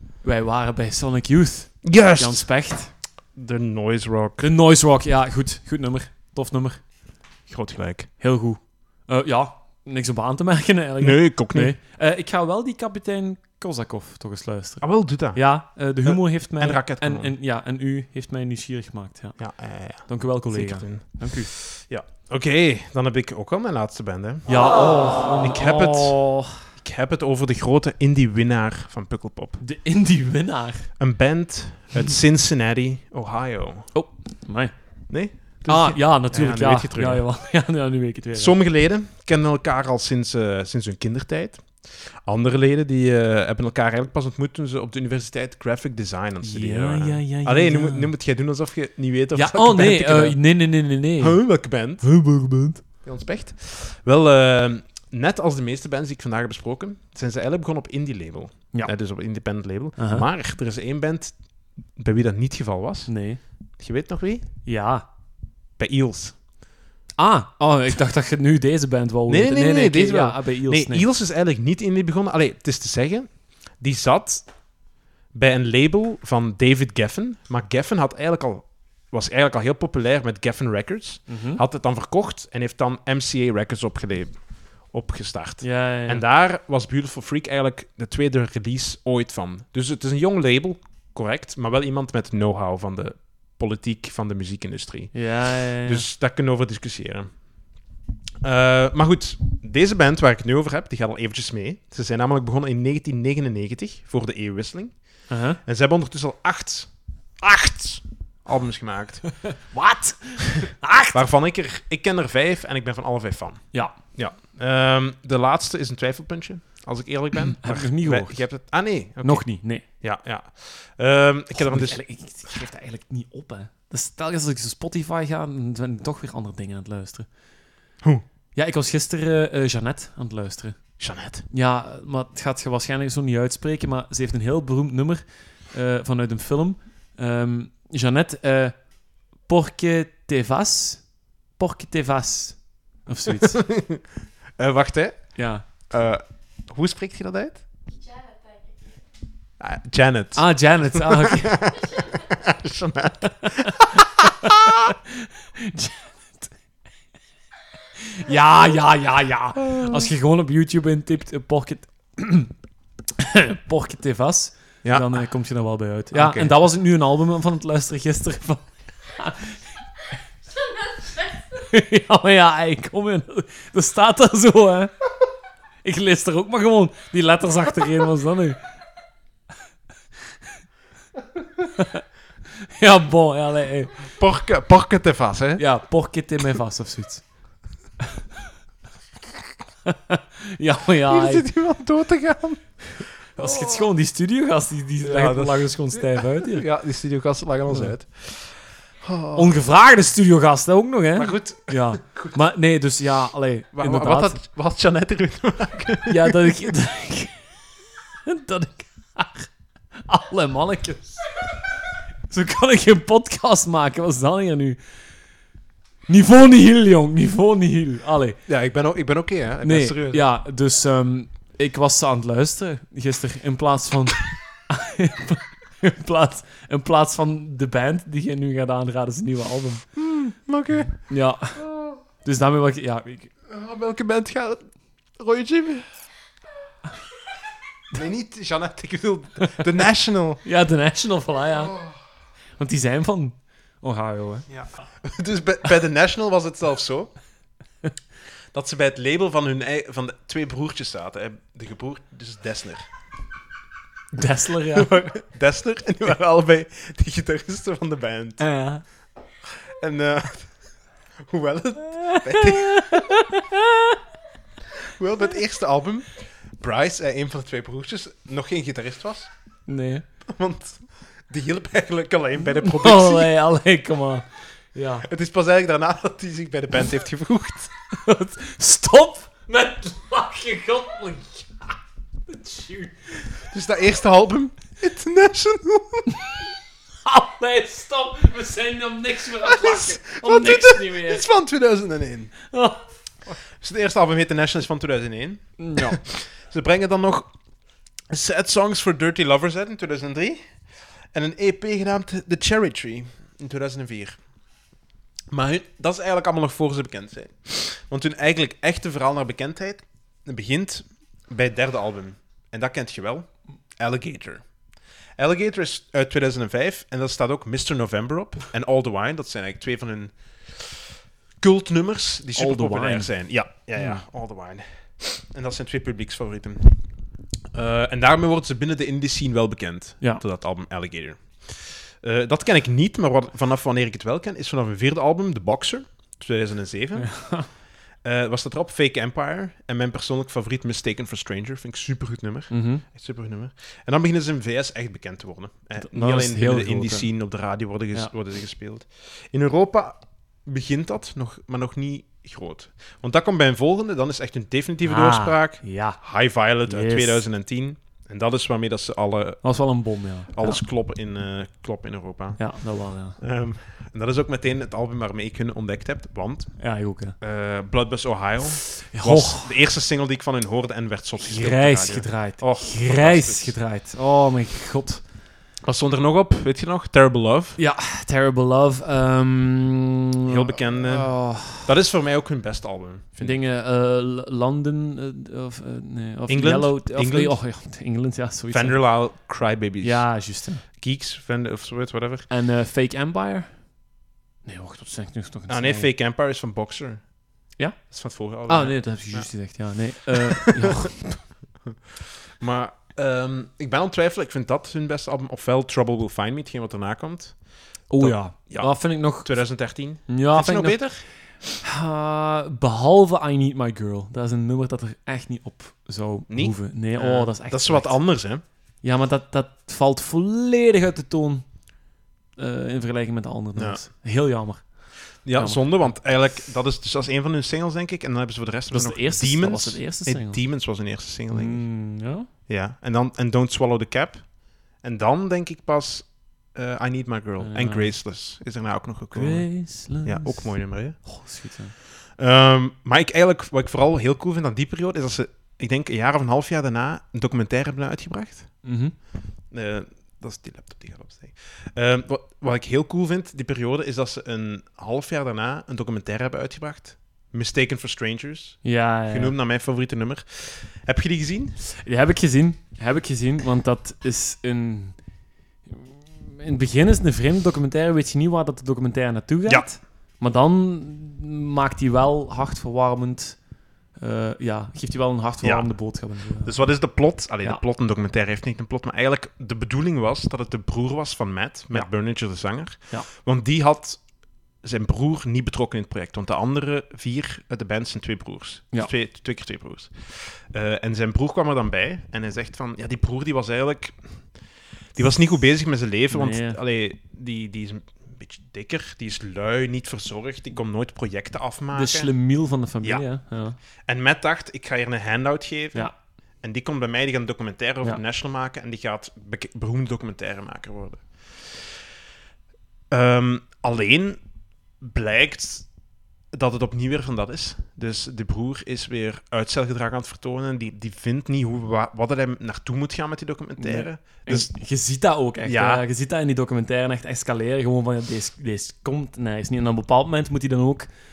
Wij waren bij Sonic Youth. Juist! Jan Specht. De Noise Rock. De Noise Rock. Ja, goed. Goed nummer. Tof nummer. Groot gelijk. Heel goed. Eh, ja, niks op aan te merken eigenlijk. Nee, ik ook niet. Eh, ik ga wel die kapitein Kozakov toch eens luisteren. Ah, wel, doe dat. Ja, eh, de humor heeft mij... en raketkanon. en, en, ja, en u heeft mij nieuwsgierig gemaakt. Ja. Ja, eh, ja. Dank u wel, collega. Zeker doen. Dank u. Oké, dan heb ik ook al mijn laatste band. Hè. Ja, oh. Ik heb het. Oh. Ik heb het over de grote indie-winnaar van Pukkelpop. De indie-winnaar. Een band uit Cincinnati, Ohio. Amai. Nee? Dus Ah, ja, natuurlijk. Ja, nu Ja, weet je het terug, Ja, hè. jawel. ja, ja, nu weet ik het weer. Sommige leden kennen elkaar al sinds, eh, sinds hun kindertijd. Andere leden die, eh, hebben elkaar eigenlijk pas ontmoet toen ze op de universiteit graphic design aan het studeren ja, waren. ja, ja, ja. Allee, nu, ja. moet- nu moet jij doen alsof je niet weet of Ja, welke oh band nee, ik eh, heb. nee, nee, nee, nee, nee. Huh, welke band? Jan Specht. Wel, eh, net als de meeste bands die ik vandaag heb besproken, zijn ze eigenlijk begonnen op indie-label. Ja. Eh, dus op independent label. Aha. Maar er is één band bij wie dat niet het geval was. Nee. Je weet nog wie? Ja. Bij Eels. Ah, oh, ik dacht dat je nu deze band wou Nee, weten. nee, nee, nee, oké, deze ja, wel. ah, bij Eels, nee, nee. Eels is eigenlijk niet indie begonnen. Allee, het is te zeggen, die zat bij een label van David Geffen. Maar Geffen had eigenlijk al, was eigenlijk al heel populair met Geffen Records. Mhm. Had het dan verkocht en heeft dan MCA Records opgele- opgestart. Ja, ja, ja. En daar was Beautiful Freak eigenlijk de tweede release ooit van. Dus het is een jong label, correct, maar wel iemand met know-how van de politiek van de muziekindustrie. Ja, ja, ja. Dus daar kunnen we over discussiëren. Eh, maar goed, deze band waar ik het nu over heb, die gaat al eventjes mee. Ze zijn namelijk begonnen in 1999 voor de eeuwwisseling. Uh-huh. En ze hebben ondertussen al acht, acht albums gemaakt. Wat? Acht? waarvan ik er, ik ken er vijf en ik ben van alle vijf fan. Ja. ja. Ehm, de laatste is een twijfelpuntje, als ik eerlijk ben. Heb ik nog niet gehoord. Je hebt het, ah nee, oké. Nog niet, nee. Ja, ja. Ehm, ik heb er Moet dus. eigenlijk- Ik, ik geef daar eigenlijk niet op, hè. Dus telkens als ik naar Spotify ga, dan ben ik toch weer andere dingen aan het luisteren. Hoe? Ja, ik was gisteren eh eh, Jeannette aan het luisteren. Jeannette. Ja, maar het gaat je waarschijnlijk zo niet uitspreken, maar ze heeft een heel beroemd nummer eh, vanuit een film. Ehm Jeannette, eh Porque te vas? Porque te vas? Of zoiets. Eh, wacht hè. ja. Eh, hoe spreekt je dat uit? Ah, Janet. Ah, Janet. Ah, oké. Jeannette. Ja, ja, ja, ja. Als je gewoon op YouTube intipt, eh, Porque... Porque te vas, Ja. dan eh, kom je er wel bij uit. Ja, Oké. en dat was nu een album van het luisteren gisteren van... ja, maar ja, ey, kom in. Dat staat daar zo, hè. Ik lees er ook maar gewoon die letters achterin. Wat is dat nu? ja, bon. Ja, nee, ey. Porke, porke te vas, hè? ja porke te mij vast of zoiets. ja, maar ja, Hier ey. zit iemand dood te gaan. als je het gewoon die studiogast, die, die Ja, legt dat is- lag dus gewoon stijf uit hier. Ja, die studiogast lag ons Ja. uit. Ongevraagde studiogast, hè, ook nog, hè? Maar goed, Ja. Maar nee, dus ja, allee, wa- wa- inderdaad. wat had, wat had Jeannette erin te maken? Ja, dat ik... Dat ik, dat ik haar... Alle mannetjes. Zo kan ik geen podcast maken. Wat is dat hier nu? Niveau nihil, jong. Niveau nihil. Allee. Ja, ik ben, ook- ik ben oké, hè? Ik ben Nee, serieus. ja, dus ehm, ik was aan het luisteren gisteren in plaats van... in, plaats, in plaats van de band die je nu gaat aanraden, zijn nieuwe album. Maar Oké. Ja. Dus daarmee was ik... Ja, ik, Ah, welke band gaat het? Roy Jim? Nee, niet Jeannette, ik bedoel The National. ja The National, voilà, ja. Want die zijn van Ohio, hè. Ja. Dus bij, bij The National was het zelfs zo dat ze bij het label van, hun, ei- van de twee broertjes zaten. hè. De gebroer, dus Desner. Dessler, ja. Desner en die waren allebei de gitaristen van de band. Ja. En eh, hoewel het bij het, hoewel bij het eerste album Bryce, eh, een van de twee broertjes, nog geen gitarist was. Nee. Want die hielp eigenlijk alleen Oh, bij de productie. Allee, allee, kom aan. Ja. Het is pas eigenlijk daarna dat hij zich bij de band heeft gevoegd. Stop met lachen, goddelijk. Tjoe. Dus dat eerste album, International. Allee, stop. We zijn om niks meer aan het lachen. Wat Om doet niks het? niet Het is meer. van 2001. Oh. Dus het eerste album International is van 2001. Ja. Ze brengen dan nog Sad Songs for Dirty Lovers uit in 2003. En een EP genaamd The Cherry Tree in 2004. Maar hun- dat is eigenlijk allemaal nog voor ze bekend zijn. Want hun eigenlijk echte verhaal naar bekendheid begint bij het derde album. En dat kent je wel. Alligator. Alligator is uit 2005 en daar staat ook Mr. November op. En All The Wine, dat zijn eigenlijk twee van hun cultnummers die All super the Wine. Hmm. populair zijn. Ja, ja, ja. All The Wine. En dat zijn twee publieksfavorieten. Eh, en daarmee worden ze binnen de indie scene wel bekend. Ja. Door dat album Alligator. Eh, dat ken ik niet, maar wat, vanaf wanneer ik het wel ken, is vanaf hun vierde album, The Boxer, 2007. Eh, was dat erop Fake Empire. En mijn persoonlijk favoriet, Mistaken for Stranger. Vind ik een supergoed nummer. Mhm. Echt supergoed nummer. En dan beginnen ze in VS echt bekend te worden. En Dat- niet dat is alleen heel in de groot, indie hè. scene op de radio worden, ges- Ja. worden ze gespeeld. In Europa begint dat, nog, maar nog niet groot. Want dat komt bij een volgende, dan is echt een definitieve Ah, doorspraak. Ja. High Violet uit Yes. 2010. En dat is waarmee dat ze alle, Dat was wel een bom, ja. alles Ja, kloppen in, eh, kloppen in Europa. ja dat wel, ja. Ehm, en dat is ook meteen het album waarmee ik hun ontdekt heb. Want Ja, ik ook, hè. eh Bloodbus Ohio was Och, de eerste single die ik van hun hoorde en werd zot gespeeld. op de grijs radio. gedraaid. Och, Grijs fantastisch. gedraaid. Oh mijn god. Wat stond er nog op? Weet je nog? Terrible Love. Ja, Terrible Love. ehm, Heel bekend, eh. oh, Dat is voor mij ook hun beste album. Vind ik. dingen, eh, L- London, eh, of, eh, nee, of England? Yellow. Of, England? oh, ja, England, ja, zoiets. Vanderlauw, Crybabies. Ja, juist. hè. Geeks, Vander, of zoiets, whatever. En eh, Fake Empire? Nee, wacht, dat zeg ik nu toch niet. Ah nee, Fake Empire is van Boxer. Ja? Dat is van het vorige album. Ah nee, dat heb je juist gezegd, ja. Nee, eh, ja. Maar ehm, ik ben aan het twijfelen. Ik vind dat hun beste album. Ofwel Trouble Will Find Me, hetgeen wat daarna komt. Oh Dat- ja. ja. dat vind ik nog... 2013. Ja, Vind je vind nog ik nog... beter? Ah, behalve I Need My Girl. Dat is een nummer dat er echt niet op zou Niet? hoeven. Nee, oh, Eh, dat is echt... Dat is wat slecht. anders, hè? Ja, maar dat, dat valt volledig uit de toon eh, in vergelijking met de andere Ja. nummers. Heel jammer. Ja, Ja. zonde, want eigenlijk, dat is dus als een van hun singles, denk ik. En dan hebben ze voor de rest Dat, is de nog eerste, Demons. dat was de eerste Nee, single. Demons was hun eerste single, denk ik. Mm, ja? Ja, en dan en Don't Swallow the Cap. En dan denk ik pas eh, I Need My Girl. En Ja. Graceless is er nou ook nog gekomen. Graceless. Ja, ook mooi nummer, hè? Oh, schiet, hè. Ehm, maar ik eigenlijk, wat ik vooral heel cool vind aan die periode, is dat ze, ik denk een jaar of een half jaar daarna, een documentaire hebben uitgebracht. Mhm. Eh, dat is die laptop die gaat opstijgen. Ehm, wat, wat ik heel cool vind, die periode, is dat ze een half jaar daarna een documentaire hebben uitgebracht. Mistaken for Strangers, Ja, ja, ja. genoemd naar mijn favoriete nummer. Heb je die gezien? Die heb ik gezien. Heb ik gezien, want dat is een... In het begin is het een vreemde documentaire. Weet je niet waar dat de documentaire naartoe gaat. Maar dan maakt hij wel hartverwarmend... eh, ja, geeft hij wel een hartverwarmende boodschap. en zo, ja. Dus wat is de plot? Allee, Ja. de plot, een documentaire heeft niet een plot, maar eigenlijk de bedoeling was dat het de broer was van Matt, Matt Ja. Berninger, de zanger. Ja. Want die had zijn broer niet betrokken in het project, want de andere vier uit de band zijn twee broers. Dus Ja. Twee, twee keer twee broers. Eh, en zijn broer kwam er dan bij en hij zegt van, ja, die broer die was eigenlijk... Die was niet goed bezig met zijn leven, Nee. want allee, die, die is een beetje dikker, die is lui, niet verzorgd, die kon nooit projecten afmaken. De slemiel van de familie, hè. ja. En Matt dacht, ik ga hier een handout geven. Ja. En die komt bij mij, die gaat een documentaire over Ja. de National maken. En die gaat beke- beroemde documentairemaker worden. Ehm, alleen blijkt dat het opnieuw weer van dat is. Dus de broer is weer uitstelgedrag aan het vertonen. Die, die vindt niet hoe, wa- wat hij naartoe moet gaan met die documentaire. En Dus je ziet dat ook echt. Ja. Ja. Je ziet dat in die documentaire echt escaleren. Gewoon van, ja, deze, deze komt en hij is niet. En op een bepaald moment moet hij dan ook